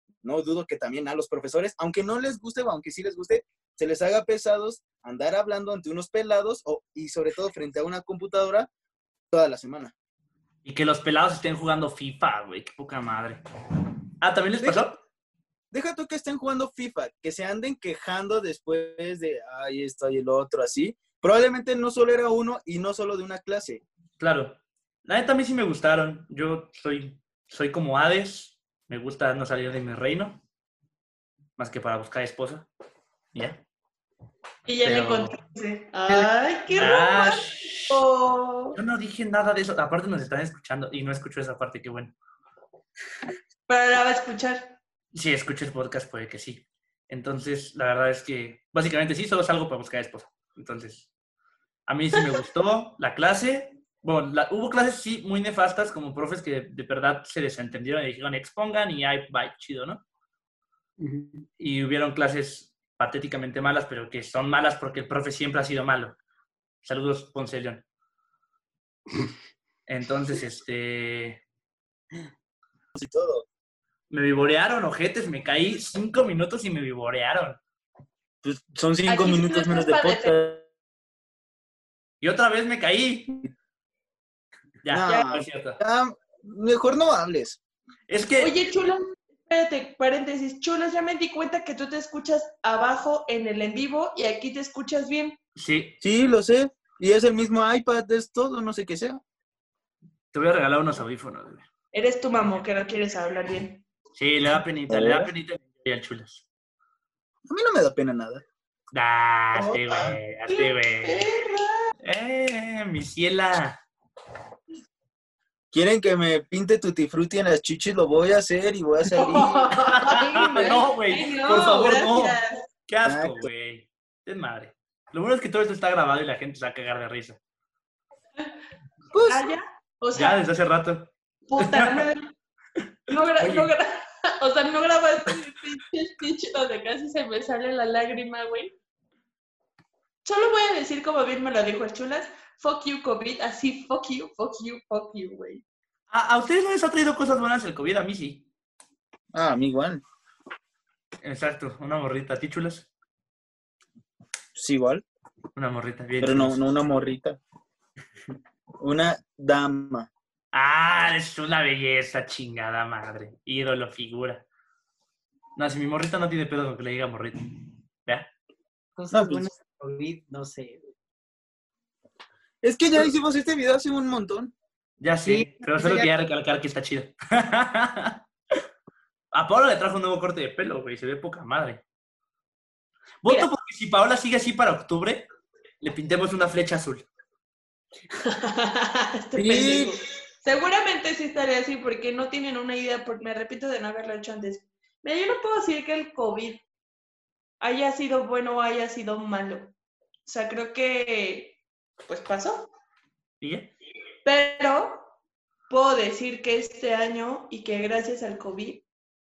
no dudo que también a los profesores, aunque no les guste o aunque sí les guste, se les haga pesados andar hablando ante unos pelados o, y sobre todo frente a una computadora toda la semana. Y que los pelados estén jugando FIFA, güey, qué poca madre. Ah, ¿también les pasó? Deja, tú que estén jugando FIFA, que se anden quejando después de, ay, esto y el otro, así. Probablemente no solo era uno y no solo de una clase. Claro. La neta a mí sí me gustaron. Yo soy soy como Hades, me gusta no salir de mi reino, más que para buscar esposa. ¿Ya? Y ya le encontré. ¡Ay, qué ah, Yo no dije nada de eso. Aparte nos están escuchando y no escucho esa parte, qué bueno. Pero la va a escuchar. Sí, escucho el podcast, puede que sí. Entonces, la verdad es que básicamente sí, solo salgo para buscar esposa. Entonces, a mí sí me gustó la clase. Bueno, hubo clases sí muy nefastas, como profes que de verdad se desentendieron y dijeron expongan y ahí va, chido, ¿no? Y hubieron clases patéticamente malas, pero que son malas porque el profe siempre ha sido malo. Saludos, Ponce León. Entonces, este, y todo. Me vivorearon, ojetes, me caí cinco minutos y me vivorearon. Pues son cinco Aquí minutos menos de podcast. Y otra vez me caí. Ya, No. ya, no es cierto. Ah, mejor no hables. Es que, Oye, chulas, espérate, paréntesis. Chulas, ya me di cuenta que tú te escuchas abajo en el en vivo y aquí te escuchas bien. sí, Sí, lo sé. Y es el mismo iPad, es todo, no sé qué sea. te voy a regalar unos audífonos, güey. Eres tu mamá que no quieres hablar bien. Sí, le da penita, le da penita y al chulas. A mí no me da pena nada. Ah, sí, güey, así, güey. Eh, mi ciela. Quieren que me pinte tutti frutti en las chichis, lo voy a hacer y voy a salir. Ay, No, güey, por favor, no. Qué asco, güey. Es madre. Lo bueno es que todo esto está grabado y la gente se va a cagar de risa. Pues, Ah, ya. O Ya, desde hace rato. puta, no gra- no gra- o sea, no grabaste mi pinche speech donde casi se me sale la lágrima, güey. Solo voy a decir como bien me lo dijo el chulas, fuck you COVID, así fuck you, fuck you, fuck you, güey. ¿A, a ustedes no les ha traído cosas buenas el COVID? A mí sí. ah, a mí igual. Exacto, una morrita. ¿A ti, chulas? Pues igual. Una morrita, bien. Pero no, no una morrita. Una dama. Ah, es una belleza, chingada madre. Ídolo, figura. No, si mi morrita no tiene pedo con que le diga morrita. ¿Vea? Cosas No, pues- buenas COVID, no sé. Es que ya hicimos este video hace un montón. Ya sí, Sí, pero solo quería recalcar que está chido. A Paola le trajo un nuevo corte de pelo, güey. Se ve poca madre. Voto Mira. porque si Paola sigue así para octubre, le pintemos una flecha azul. este Sí. Seguramente sí estaría así porque no tienen una idea, porque me repito de no haberlo hecho antes. Mira, yo no puedo decir que el COVID haya sido bueno o haya sido malo. O sea, creo que pues pasó. ¿Y ya? Pero puedo decir que este año y que gracias al COVID